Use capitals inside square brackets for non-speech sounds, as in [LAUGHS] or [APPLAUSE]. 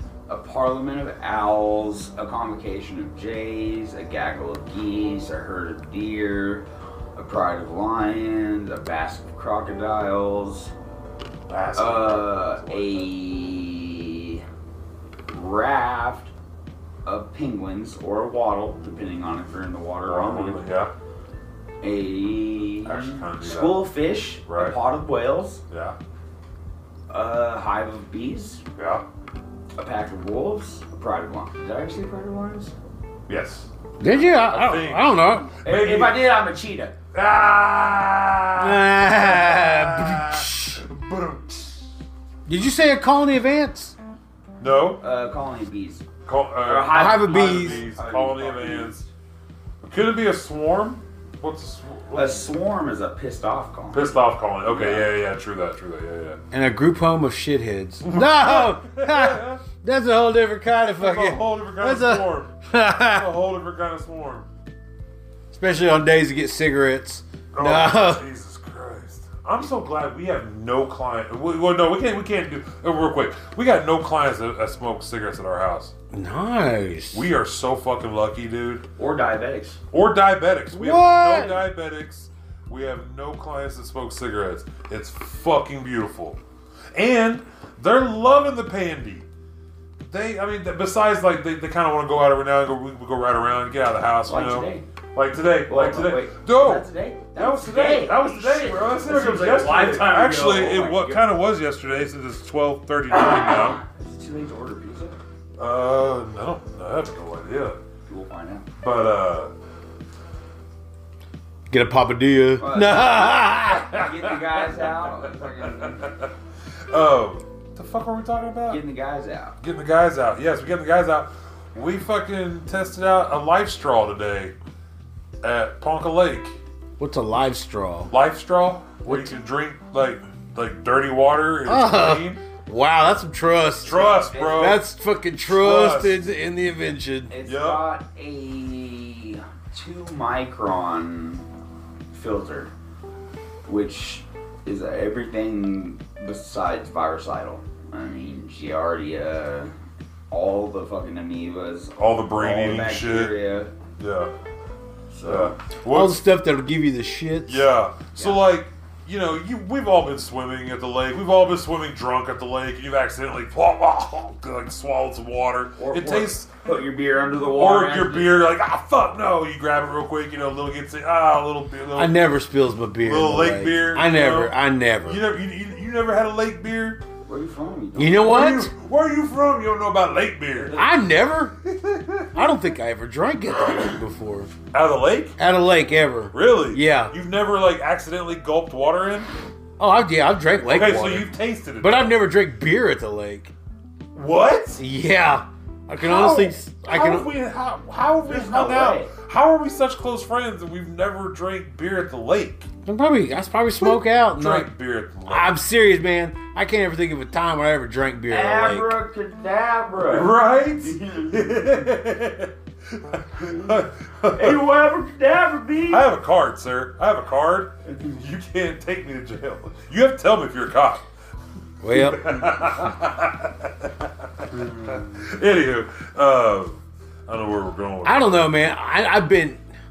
a parliament of owls, a convocation of jays, a gaggle of geese, a herd of deer, a pride of lions, a basket of crocodiles, Bastard. uh, a raft of penguins or a waddle, depending on if you're in the water or on land. yeah, Actually, kinda A do school of fish, a Right. pod of whales, yeah, a hive of bees, yeah. a pack of wolves, a pride of lions. Did I actually say pride of lions? Yes. Did you? I, I, I don't- think. I don't know. If, Maybe. if I did, I'm a cheetah. [LAUGHS] Ah! Ah, Boom. did you say a colony of ants? No. Uh, colony of bees. Col- uh, Or a hive hive, hive of of bees. bees, colony of ants. Could it be a swarm? What's a swarm? A swarm is a pissed off colony. Pissed off colony. Okay, yeah, yeah, yeah, true that, true that, yeah, yeah. And a group home of [LAUGHS] shitheads. No, [LAUGHS] that's a whole different kind of fucking. That's a whole different kind of that's a- swarm. a whole different kind of swarm. [LAUGHS] Especially on days to get cigarettes. Oh, no. [LAUGHS] Jesus Christ. I'm so glad we have no client. we- Well, no, we can't. We can't do. uh, Real quick, we got no clients that, that smoke cigarettes at our house. [LAUGHS] Nice. We are so fucking lucky, dude. Or diabetics. Or diabetics. We have What? no diabetics. We have no clients that smoke cigarettes. It's fucking beautiful, and they're loving the pandy. They, I mean, th- besides like they, they kind of want to go out every now and go. We, we go right around, get out of the house, Like you know. today. Like today, like Wait, today. wait, wait. No. Was that today? That was today. That was today, Shit. bro. That seems That like it seems was like a yesterday. lifetime ago. Actually, Oh my it what God. kind of was yesterday since it's twelve thirty nine [LAUGHS] now. Is it too late to order pizza? Uh, I don't. I have no idea. We'll find out. But uh, Get a papadilla. What? No. [LAUGHS] [LAUGHS] Getting the guys out. Fucking um, the fuck were we talking about? Getting the guys out. Getting the guys out. Yes, we're getting the guys out. We fucking tested out a life straw today at Ponca Lake. What's a live straw? Life straw, where you can drink like like dirty water and it's Ah. Uh. clean. Wow, that's some trust. Trust, bro. That's fucking trust, Trust. in in the invention. It's Yup. got a two micron filter, which is everything besides virucidal. I mean, Giardia, all the fucking amoebas, all the all brain the eating shit. bacteria. Yeah. So Yeah. All What's- the stuff that'll give you the shits. Yeah. So like, you know, you we've all been swimming at the lake. We've all been swimming drunk at the lake. and You've accidentally [LAUGHS] like swallowed some water. or it put- tastes Put your beer under the water. or your after- beer like ah fuck no. You grab it real quick. You know, little gets it ah little beer. Little, I never spills my beer. in Little the lake lake. beer, I you never. know? I never. you never you, you, you never had a lake beer. Where are you from? don't- You know Where what? you, where are you from? You don't know about lake beer I never. I don't think I ever drank it before out of the lake. at a lake ever. Really? Yeah. You've never like accidentally gulped water in. Oh, I've, yeah, I've drank lake Okay, so water, you've tasted it. but I've never drank beer at the lake. what? Yeah, I can honestly. I how have can. we how, how have we There's hung no out? way. How are we such close friends and we've never drank beer at the lake? I'm probably. I probably smoke out. And like, Drank beer at the lake. I'm serious, man. I can't ever think of a time where I ever drank beer at a lake. Abracadabra. [LAUGHS] right? Hey, abracadabra, [LAUGHS] B. I have a card, sir. I have a card. You can't take me to jail. You have to tell me if you're a cop. Well, [LAUGHS] Anywho, uh, I don't know where we're going with I that. don't know, man. I, I've been.